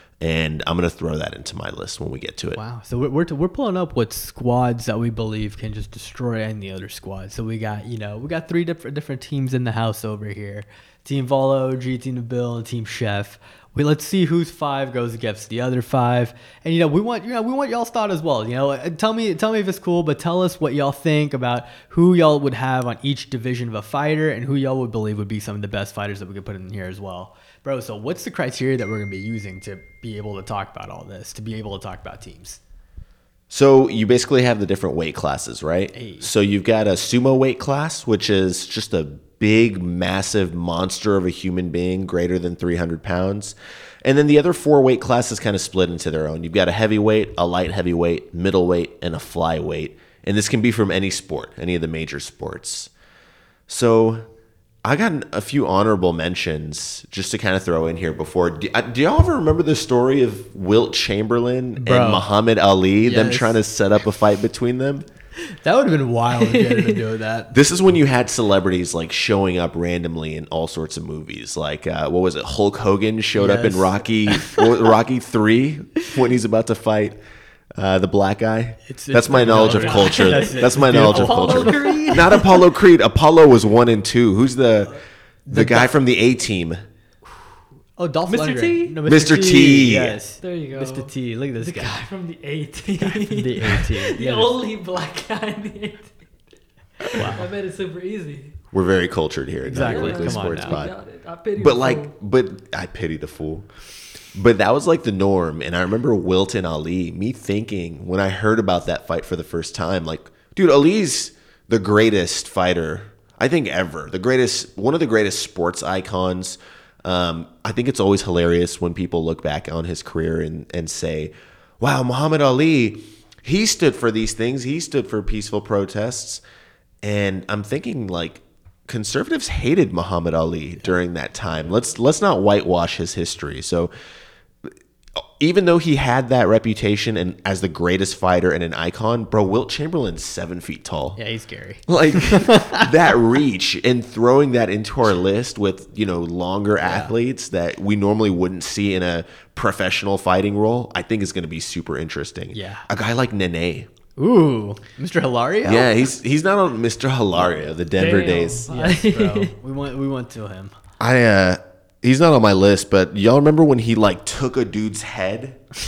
and I'm gonna throw that into my list when we get to it. Wow. So we're, we're, we're pulling up what squads that we believe can just destroy any other squad. So we got, you know, we got three different different teams in the house over here. Team Volo, G Team Nabil, and Team Chef. We let's see whose five goes against the other five. And you know, we want you know, we want y'all's thought as well. You know, Uh, tell me tell me if it's cool, but tell us what y'all think about who y'all would have on each division of a fighter and who y'all would believe would be some of the best fighters that we could put in here as well. Bro, so what's the criteria that we're gonna be using to be able to talk about all this, to be able to talk about teams? So you basically have the different weight classes, right? So you've got a sumo weight class, which is just a big, massive monster of a human being, greater than 300 pounds. And then the other four weight classes kind of split into their own. You've got a heavyweight, a light heavyweight, middleweight, and a flyweight. And this can be from any sport, any of the major sports. So I got an- a few honorable mentions just to kind of throw in here before. Do, I- do y'all ever remember the story of Wilt Chamberlain Bro. and Muhammad Ali, them Yes. trying to set up a fight between them? That would have been wild if you had been doing that. This is when you had celebrities like showing up randomly in all sorts of movies. Like uh, what was it? Hulk Hogan showed up in Yes. Rocky what was it, Rocky Three when he's about to fight uh, the black guy. It's- that's it's my pretty knowledge of relevant. culture. That's that's, it. my knowledge of Apollo culture. Creed. Not Apollo Creed. Apollo was one and two. Who's the the, guy from the A Team? Oh, Dolph Mr. Lundgren. T? No, Mr. T. Yes. There you go. Mr. T. Look at this The guy. guy from the 18. the 18, the yeah. only black guy in the 18. Wow. I made it super easy. We're very cultured here. Exactly. Exactly. Weekly Come on Sports now. I Pod. got it. I pity But the like, fool. but I pity the fool. But that was like the norm, and I remember Wilton Ali. Me thinking when I heard about that fight for the first time, like, dude, Ali's the greatest fighter I think ever. The greatest, one of the greatest sports icons. Um, I think it's always hilarious when people look back on his career and and say, "Wow, Muhammad Ali, he stood for these things. He stood for peaceful protests." And I'm thinking like conservatives hated Muhammad Ali during that time. Let's let's not whitewash his history. So even though he had that reputation and as the greatest fighter and an icon, bro, Wilt Chamberlain's seven feet tall. Yeah, he's scary. Like that reach and throwing that into our list with, you know, longer athletes that we normally wouldn't see in a professional fighting role, I think is gonna be super interesting. Yeah. A guy like Nene. Ooh, Mr. Hilario. Yeah, he's he's not on Mr. Hilario, the Denver Damn. days. Yes, bro. we want we want to him. I uh he's not on my list, but y'all remember when he like took a dude's head